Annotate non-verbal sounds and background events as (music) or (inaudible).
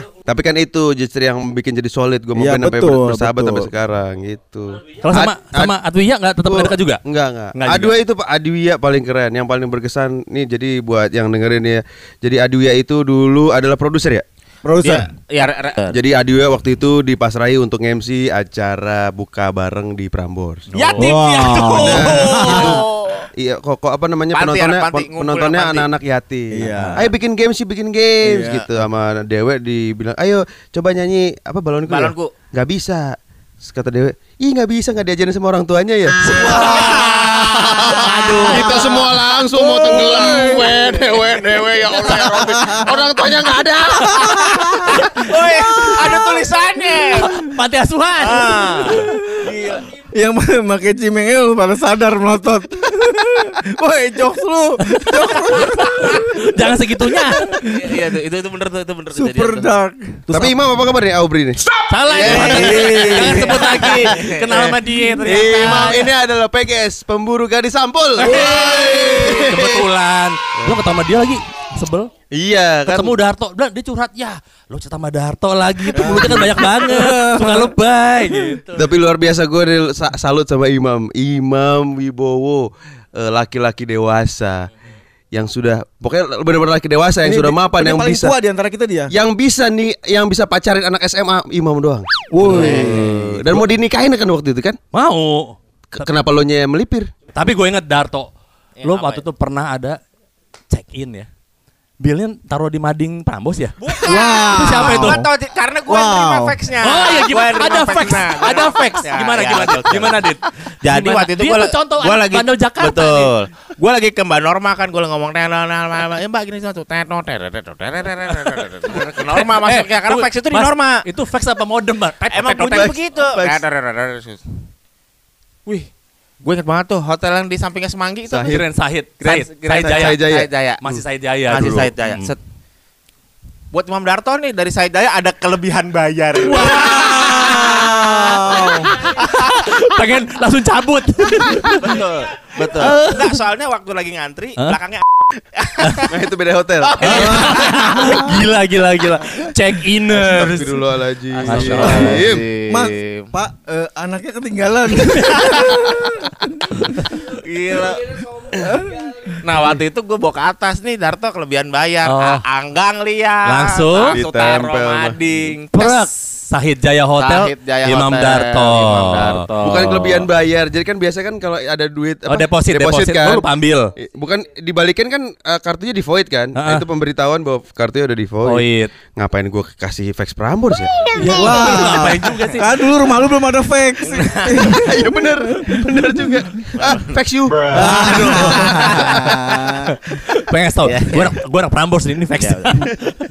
tapi kan itu justru yang bikin jadi solid gue mau Iya, main sampai betul, bersahabat betul. sampai sekarang gitu Kalau sama Ad- sama Atwiya enggak tetap nggak dekat juga? Oh, Enggak, enggak. Enggak Adwia itu Pak Adwia paling keren, yang paling berkesan nih jadi buat yang dengerin ya. Jadi Adwia itu dulu adalah produser ya. Produser. Dia, ya, re- re- Jadi Adwia waktu itu dipasrai untuk MC acara buka bareng di Prambors. Yatim piatu Iya, kok, kok apa namanya Panti, penontonnya anak panti, pen- ngumpul penontonnya anak panti. anak-anak yatim. Iya. Ayo bikin games sih, bikin games Iya. gitu sama Dewe dibilang, "Ayo coba nyanyi apa balonku." Balonku. Ya? Gak bisa. Terus kata Dewe, "Ih, gak bisa, gak diajarin sama orang tuanya ya." Aduh. Nah, Kita semua langsung mau tenggelam. Dewe, Dewe, Dewe ya Allah ya Robin. Orang tuanya gak ada. Woi, ada (laughs) tulisannya Ah. Panti asuhan. Yang (laughs) pakai cimengnya lu pada sadar (laughs) melotot. Woi, jokes lu. Jokes lu. Jangan segitunya. Iya, Iya tuh, itu, itu bener tuh, itu bener tuh Super kejadian tuh. dark. Tapi Imam apa kabar nih Aubrey nih? Salah ya. Iya, Jangan sebut lagi. Kenal sama dia Iya. Imam ternyata. ini adalah PGS, pemburu gadis sampul. Kebetulan. Lu ketemu sama dia lagi. Sebel. (laughs) Iya, kan. Ketemu Darto, bilang dia curhat ya. Lo cerita sama Darto lagi itu mulutnya kan (laughs) banyak banget. Suka lebay Iya. gitu. Tapi luar biasa gue del- sa- salut sama Imam Imam Wibowo eh, Laki-laki dewasa Yang sudah Pokoknya benar-benar laki dewasa Yang Ini sudah di- mapan ini Yang paling bisa Ya. tua di antara kita dia. Yang bisa nih Yang bisa pacarin anak SMA Imam doang Woi. Eh, Dan mau dinikahin kan waktu itu kan Mau. Ke- Kenapa lo nya melipir Tapi gue inget Darto. Ya, Lo apa waktu itu pernah ada check in ya. Bilnya taruh di mading Prambos ya? Bukan Wow. Itu siapa itu? Gua tau, karena gue Wow. terima faxnya Oh iya gimana? Gua nerima Ada fax, faxnya. ada fax. Gimana Ya, ya, gimana? betul. Gimana dit? Jadi Gimana? waktu itu dia gue tuh contoh gua anak lagi Bandung Jakarta Betul. nih. Gue lagi ke Mbak Norma kan gue ngomong "Tenor, Norma, Norma." Eh, Mbak gini satu Tenor, tenor, tenor, tenor, tenor, tenor, tenor." Ke Norma masuknya Eh, karena tunggu, fax itu di Mas, Norma. Itu fax apa modem, Bang? Tet, Emang tet, tet, bunyi tet. begitu. Tenor, tenor, tenor, tenor. Wih, gue inget banget tuh hotel yang di sampingnya Semanggi itu. apa sih? Grand Sahid. Sahid. Grand- Sahid Grand- Jaya. Sahid Jaya. Masih Sahid Jaya. Masih dulu. Said Daya. Hmm. Set. Buat Imam Darto nih dari Said Daya ada kelebihan bayar. Pengen langsung (laughs) cabut. betul, Eh. betul. Enggak, soalnya waktu lagi ngantri Hah? belakangnya (laughs) Oh, iya. Nah itu beda hotel Ah, gila gila gila. Check inner. Astagfirullahaladzim Iya. Mas, Pak, eh, anaknya ketinggalan. Gila. Nah waktu itu gue bawa ke atas nih Darto kelebihan bayar Oh. A- Anggang lihat Langsung? Langsung taruh Ditempel. mading Prak. Tes. Sahid Jaya Hotel, Sahid Jaya Imam, Hotel, Darto. Imam Darto. Bukan kelebihan bayar. Jadi kan biasa kan kalau ada duit Oh deposit, deposit, Lu kan. lupa ambil. Eh, Bukan dibalikin kan eh, kartunya di void kan? Ah, ah. Itu pemberitahuan bahwa kartunya udah di void. Void. Ngapain gua kasih fax Prambors ya? Iya. Wah, juga sih. kan dulu rumah lu belum ada fax. (laughs) Iya bener, bener juga. Ah, fax you. Pengen tau. (laughs) Iya, Gue anak, gue anak Prambors nih, ini fax. (laughs)